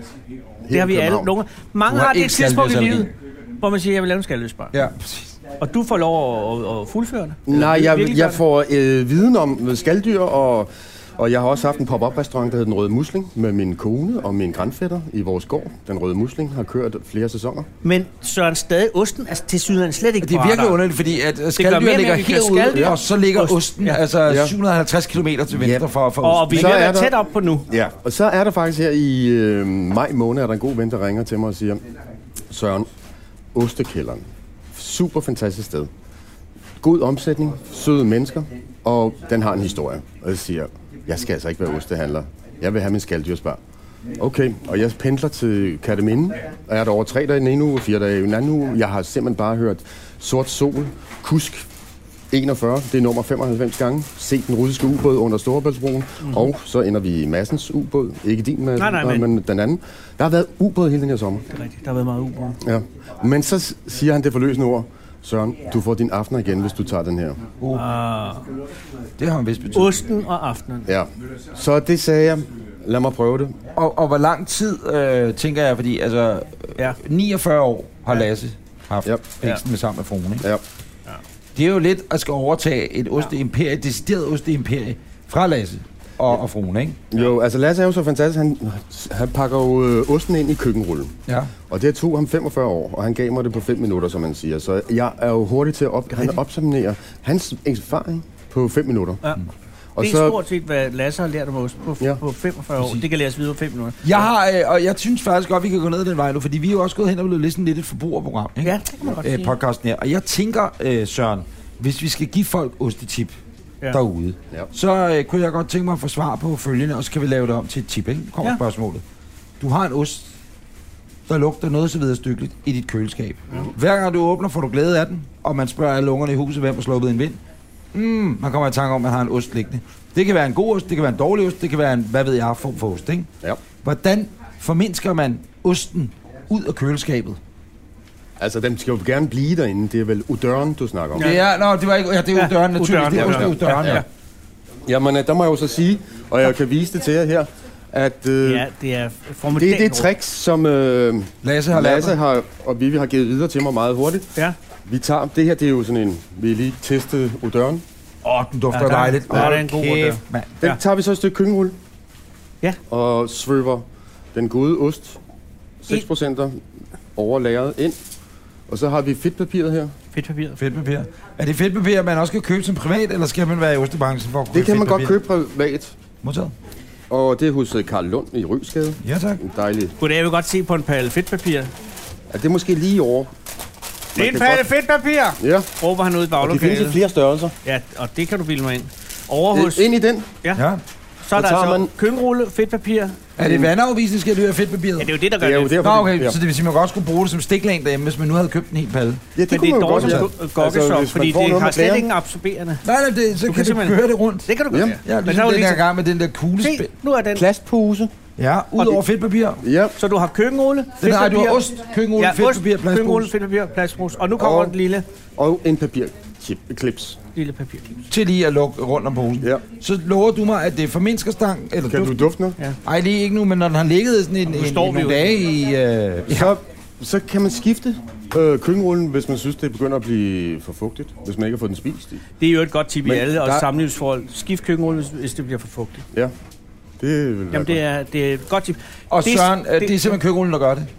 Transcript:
Det har vi alle. Nogle, mange Du har har det et ikke tidspunkt i skaldyrssallergi. livet, hvor man siger, jeg vil lave en skaldløsbar. Ja, præcis. Og du får lov at, at fuldføre det. Nej, Eller jeg, virkelig jeg gøre får øh, viden om skalddyr, og, og jeg har også haft en pop-up restaurant, der hedder Den Røde Musling, med min kone og min grandfætter i vores gård. Den Røde Musling har kørt flere sæsoner. det. Men Søren, stadig osten Altså, er til sydland slet ikke Det er på virkelig radaren. underligt, fordi at øh, mere skaldyr med, ligger at vi kører herude, skaldyr. og så ligger Ost. osten Ja. altså Ja. 750 km til venstre for, for Og osten. vi er Så ved at er være der- tæt op på nu. Ja, og så er der faktisk her i øh, maj måned, er der en god ven, der ringer til mig og siger, Søren, Ostekælderen, super fantastisk sted. God omsætning, søde mennesker, og den har en historie. Og jeg siger, jeg skal altså ikke være ostehandler. Jeg vil have min skalddyrsbar. Okay, og jeg pendler til Kataminde, og jeg er der over tre dage i den ene uge, fire dage i den anden uge. Jeg har simpelthen bare hørt sort sol, kusk, 41, det er nummer 95 gange. Se den russiske ubåd under Storebæltsbroen. Mm-hmm. Og så ender vi i Massens ubåd. Ikke din, Madsen, Nej, nej, men- men den anden. Der har været ubåd hele den her sommer. Det er rigtigt. Der har været meget ubrugt. Ja. Men så s- siger han det forløsende ord. Søren, du får din aften igen, hvis du tager den her. Det har en vis betydning. Ah, Osten og aftenen. Ja. Så det sagde jeg. Lad mig prøve det. Og, og hvor lang tid, øh, tænker jeg, fordi altså, Ja. 49 år har Lasse haft Yep. væksten med sammen med fruen, ikke? Ja. Det er jo lidt at skal overtage et osteimperie, et decideret osteimperie fra Lasse og, og fruen, ikke? Jo, altså Lasse er jo så fantastisk. Han, han pakker jo øh, osten ind i køkkenrullen. Ja. Og det tog ham 45 år, og han gav mig det på 5 minutter, som man siger. Så jeg er jo hurtig til at op- han opsummere hans erfaring på 5 minutter. Ja. Mm. Og det er så, stort set, hvad Lasse har lært om ost på, Ja. ja. på 45 år. Det kan læres videre på 5 minutter. Jeg har, øh, og jeg synes faktisk godt, vi kan gå ned ad den vej nu, fordi vi er jo også gået hen og blevet lidt sådan lidt et forbrugerprogram, ikke? Ja, det kan man godt øh, sige. podcasten her. Og jeg tænker, øh, Søren, hvis vi skal give folk ostetip ja. Ja. derude, ja. Ja. så øh, kunne jeg godt tænke mig at få svar på følgende, og så kan vi lave det om til et tip, ikke? Nu Kommer ja. Ja. spørgsmålet. Du har en ost, der lugter noget så videre stykkeligt i dit køleskab. Ja. Hver gang du åbner, får du glæde af den, og man spørger alle ungerne i huset, hvem har sluppet en vind. Mm, man kommer i tanke om, at man har en ost liggende. Det kan være en god ost, det kan være en dårlig ost, det kan være en, hvad ved jeg, form for ost, ikke? ja. Hvordan formindsker man osten ud af køleskabet? Altså, den skal jo gerne blive derinde. Det er vel udøren, du snakker om. Ja, ja nå, det var ikke... Ja, det er jo Ja, døren, naturligvis. udøren, det er ja, ost, det er jo døren, ja. ja. Jamen, øh, der må jeg jo så sige, og jeg kan vise det til jer her, at øh, Ja, det er det formidabelt. er det trick, som øh, Lasse har lært Lasse mig. har, og Vivi har givet videre til mig meget hurtigt. Ja. Vi tager, det her, det er jo sådan en, vi lige testede udøren. Åh, den dufter Ja, der- dejligt. der er det en god Kæft, rundør. mand. Den Ja. tager vi så et stykke køkkenrulle. Ja. Og svøber den gode ost, 6% over lageret ind. Og så har vi fedtpapiret her. Fedt papir. Fedtpapir. Er det fedtpapir, man også kan købe som privat, eller skal man være i ostebranchen for at købe Det kan man godt fedtpapir? købe privat. Modtaget. Og det er hos øh, Karl Lund i Rysgade. Ja, tak. En dejlig. Goddag, jeg vil godt se på en palle fedtpapir. Er det er måske lige over? Det er kan en palle godt- fedtpapir! Ja. Råber han ud i Og det findes i baglokalet. flere størrelser. Ja, og det kan du bilde mig ind. Over Øh, hos, Ind i den. Ja. så er så der tager altså man- køkkenrulle, fedtpapir. Ja, Er det vandafvisende, skal det være fedtpapiret? det er jo det, der gør Det er jo det. derfor, Nå, det- okay, ja. så det vil sige, at man godt skulle bruge det som stiklæn derhjemme, hvis man nu havde købt en hel palle. Ja, det Men kunne det man er jo godt, dårligt ja. Altså, som gokkesop, hvis man fordi får det noget har med slet blæren- ikke en absorberende. Nej, nej, det, så Du kan kan du simpelthen- køre det rundt. Det kan du godt. Jamen, Ja, Ja, Men der ligesom er jo den der ligesom... gang med den der kuglespil. Se, nu er den... Plastpose. Ja, ud det- over fedtpapir. Ja. Så du har køkkenrulle, Den har du fedtpapir- har ost, køkkenrulle, Ja, ja, fedtpapir, ost, køkkenrulle, plastpose. fedtpapir, plastbrus. Og nu kommer Og- den lille, Og en papirklips. lille papir. til lige at lukke rundt om posen. Ja. Så lover du mig, at det er formindsker stang, eller Kan duft? du dufte noget? Ej, det er ikke nu, men når den har ligget sådan en, en, en, står nogle vi jo. dage i... Øh, Så, så kan man skifte øh, køkkenrullen, hvis man synes, det begynder at blive for fugtigt. Hvis man ikke har fået den spist. i. Det er jo et godt tip i Men alle og der- samlivsforhold. Skift køkkenrulle, hvis- hvis det bliver for fugtigt. Ja, det vil være Jamen, godt. det er, det er et godt tip. og det, Søren, øh, det, det, er simpelthen køkkenrullen, der gør det.